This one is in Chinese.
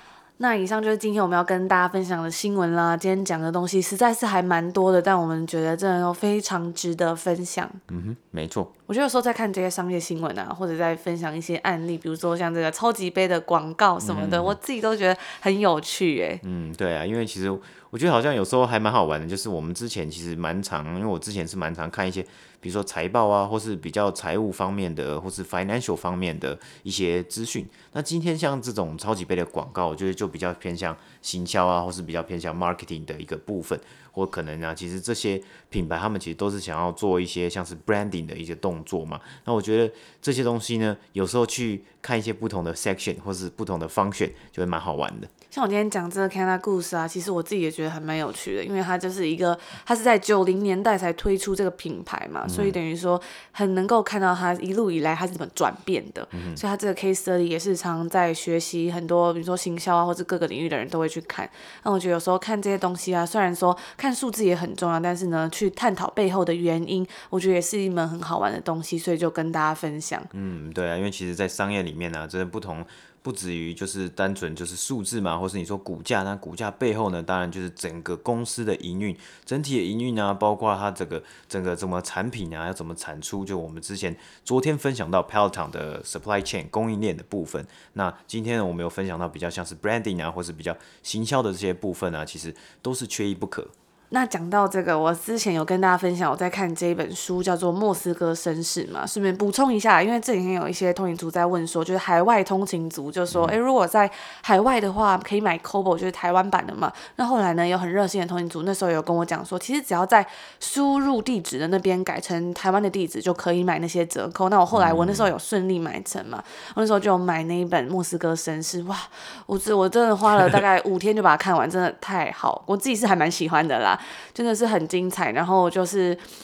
那以上就是今天我们要跟大家分享的新闻啦。今天讲的东西实在是还蛮多的，但我们觉得真的都非常值得分享。嗯哼，没错。我觉得有时候在看这些商业新闻啊，或者在分享一些案例，比如说像这个超级杯的广告什么的，嗯、我自己都觉得很有趣诶。嗯，对啊，因为其实我觉得好像有时候还蛮好玩的，就是我们之前其实蛮常，因为我之前是蛮常看一些。比如说财报啊，或是比较财务方面的，或是 financial 方面的一些资讯。那今天像这种超级杯的广告，我觉得就比较偏向行销啊，或是比较偏向 marketing 的一个部分。或可能啊，其实这些品牌他们其实都是想要做一些像是 branding 的一些动作嘛。那我觉得这些东西呢，有时候去看一些不同的 section 或是不同的 function，就会蛮好玩的。像我今天讲这个 Canada Goose 啊，其实我自己也觉得还蛮有趣的，因为它就是一个，它是在九零年代才推出这个品牌嘛，嗯、所以等于说很能够看到它一路以来它是怎么转变的。嗯、所以它这个 case study 也是常在学习很多，比如说行销啊，或者各个领域的人都会去看。那我觉得有时候看这些东西啊，虽然说看数字也很重要，但是呢，去探讨背后的原因，我觉得也是一门很好玩的东西，所以就跟大家分享。嗯，对啊，因为其实，在商业里面呢、啊，这不同。不止于就是单纯就是数字嘛，或是你说股价，那股价背后呢，当然就是整个公司的营运，整体的营运啊，包括它这个整个怎么产品啊，要怎么产出，就我们之前昨天分享到 Peloton 的 supply chain 供应链的部分，那今天呢，我们有分享到比较像是 branding 啊，或是比较行销的这些部分啊，其实都是缺一不可。那讲到这个，我之前有跟大家分享，我在看这一本书叫做《莫斯科绅士》嘛，顺便补充一下，因为这几天有一些通勤族在问说，就是海外通勤族就说，诶、欸，如果在海外的话，可以买 c o b o 就是台湾版的嘛。那后来呢，有很热心的通勤族那时候有跟我讲说，其实只要在输入地址的那边改成台湾的地址，就可以买那些折扣。那我后来我那时候有顺利买成嘛，我那时候就买那一本《莫斯科绅士》，哇，我这我真的花了大概五天就把它看完，真的太好，我自己是还蛮喜欢的啦。真的是很精彩，然后就是。